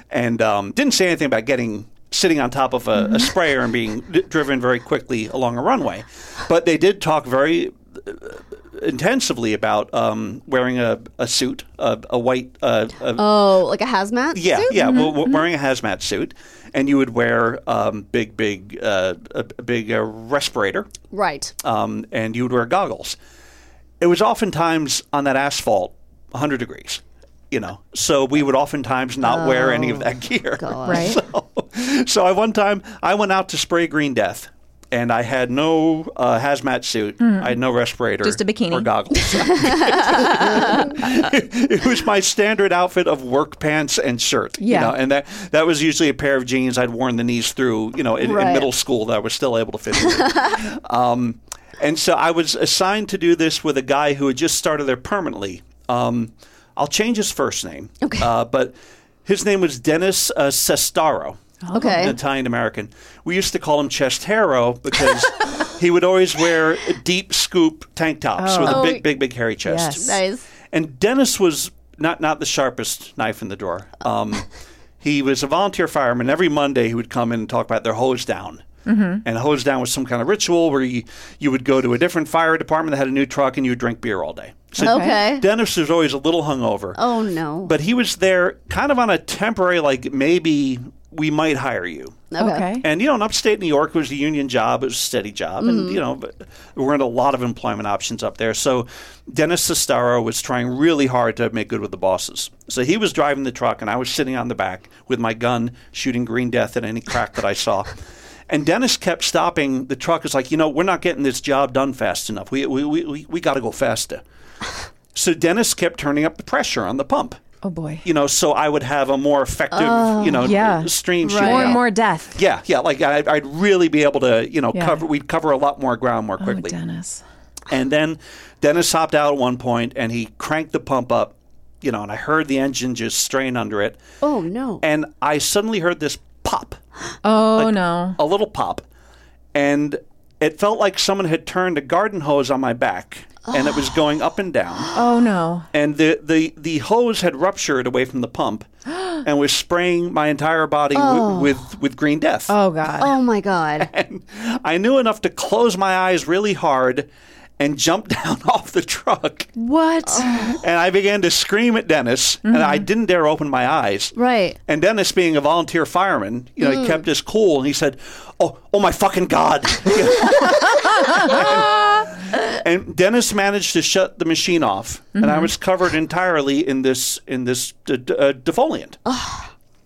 and um, didn't say anything about getting sitting on top of a, a sprayer and being d- driven very quickly along a runway but they did talk very uh, intensively about um, wearing a, a suit a, a white uh, a, Oh, like a hazmat? yeah, suit? yeah. Well, w- wearing a hazmat suit, and you would wear um, big, big, uh, a a big uh, respirator, Right. um, and you would wear goggles. It was oftentimes on that asphalt, 100 degrees, you know. So we would oftentimes not wear any of that Oh, gear. Right? So I one time I went out to spray Green Death, and I had no uh, hazmat suit. I had no respirator, Hmm. Just a bikini. or goggles. it was my standard outfit of work pants and shirt. you Yeah. know, and that that was usually a pair of jeans I'd worn the knees through. You know, in, in Right. middle school that I was still able to fit. Into. um, and so I was assigned to do this with a guy who had just started there permanently. Um, I'll change his first name, okay. uh, but his name was Dennis uh, Sestaro Okay. an Italian American. We used to call him Chest Harrow because he would always wear deep scoop tank tops with a Oh. big, big, big hairy chest. Yes. Nice. And Dennis was not not the sharpest knife in the drawer. Uh. Um, he was a volunteer fireman. Every Monday, he would come in and talk about their hose down. Mm-hmm. And hose down was some kind of ritual where you, you would go to a different fire department that had a new truck and you would drink beer all day. So Okay. Dennis was always a little hungover. Oh no. But he was there kind of on a temporary, like maybe we might hire you. Okay. And you know, in upstate New York, it was a union job, it was a steady job, Mm. and you know, but there weren't a lot of employment options up there. So Dennis Sestaro was trying really hard to make good with the bosses. So he was driving the truck, and I was sitting on the back with my gun, shooting Green Death at any crack that I saw. And Dennis kept stopping the truck. It's like, you know, we're not getting this job done fast enough. We we we, we, we got to go faster. So Dennis kept turning up the pressure on the pump. Oh boy. You know, so I would have a more effective, you know, Oh, yeah. stream. Right. shooting More and out. more death. Yeah, yeah. Like I, I'd really be able to, you know, Yeah. cover. We'd cover a lot more ground more Oh, quickly. Dennis. and then Dennis hopped out at one point, and he cranked the pump up, you know, and I heard the engine just strain under it, oh no. and I suddenly heard this pop, Oh no. a little pop, and it felt like someone had turned a garden hose on my back, and it was going up and down Oh no. and the, the, the hose had ruptured away from the pump and was spraying my entire body wi- with, with green death. Oh god. oh my god. I knew enough to close my eyes really hard and jump down off the truck. What? Oh, And I began to scream at Dennis, and I didn't dare open my eyes. right. And Dennis, being a volunteer fireman, you know, he kept his cool and he said, "Oh, oh my fucking god!" and Dennis managed to shut the machine off, and I was covered entirely in this in this d- d- uh, defoliant.